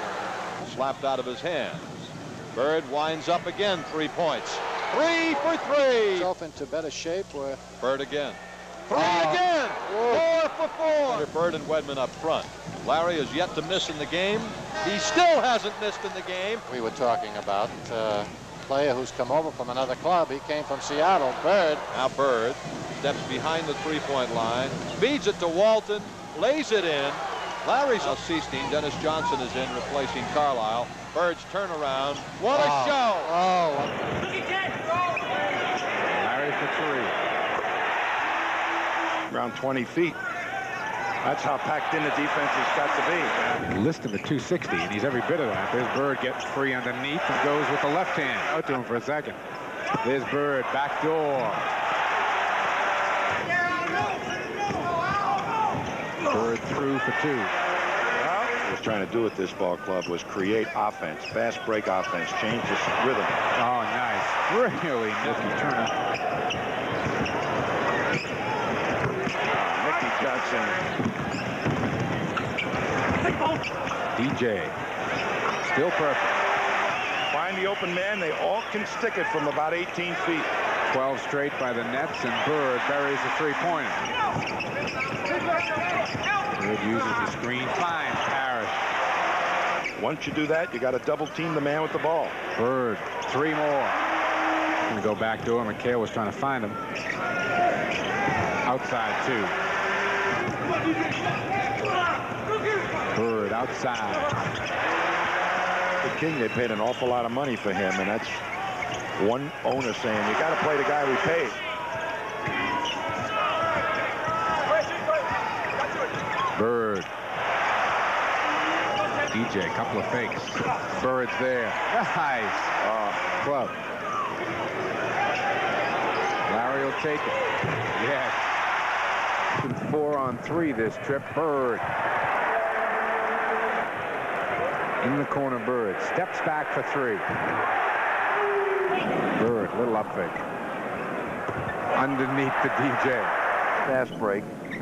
Slapped out of his hands. Bird winds up again, three points. Three for three. Himself into better shape where Bird again. Three again. Four for four. Under Bird and Wedman up front. Larry is yet to miss in the game. He still hasn't missed in the game. we were talking about uh, player who's come over from another club. He came from Seattle. Bird. Now Bird steps behind the three-point line, feeds it to Walton, lays it in. Larry's now Sichting. Dennis Johnson is in, replacing Carlisle. Bird's turnaround. What a show! Oh. Larry for three. Around 20 feet. That's how packed in the defense has got to be. List him at 260, and he's every bit of that. There's Bird getting free underneath and goes with the left hand. Out to him for a second. There's Bird, back door. Bird through for two. What was trying to do with this ball club was create offense, fast break offense, change the rhythm. Oh, nice. Really nifty turn. Mickey Johnson. DJ. Still perfect. Find the open man. They all can stick it from about 18 feet. 12 straight by the Nets, and Bird buries a three-pointer. Bird uses the screen. Finds Parish. Once you do that, you got to double team the man with the ball. Bird, three more. Gonna go back door. McHale was trying to find him. Outside two. Bird outside. The King, they paid an awful lot of money for him, and that's one owner saying, you got to play the guy we paid. Bird. DJ, a couple of fakes. Bird's there. Nice. Oh, club. Larry will take it. Yes. Four on three this trip. Bird. In the corner, Bird. Steps back for three. Bird, little up fake. Underneath the DJ. Fast break.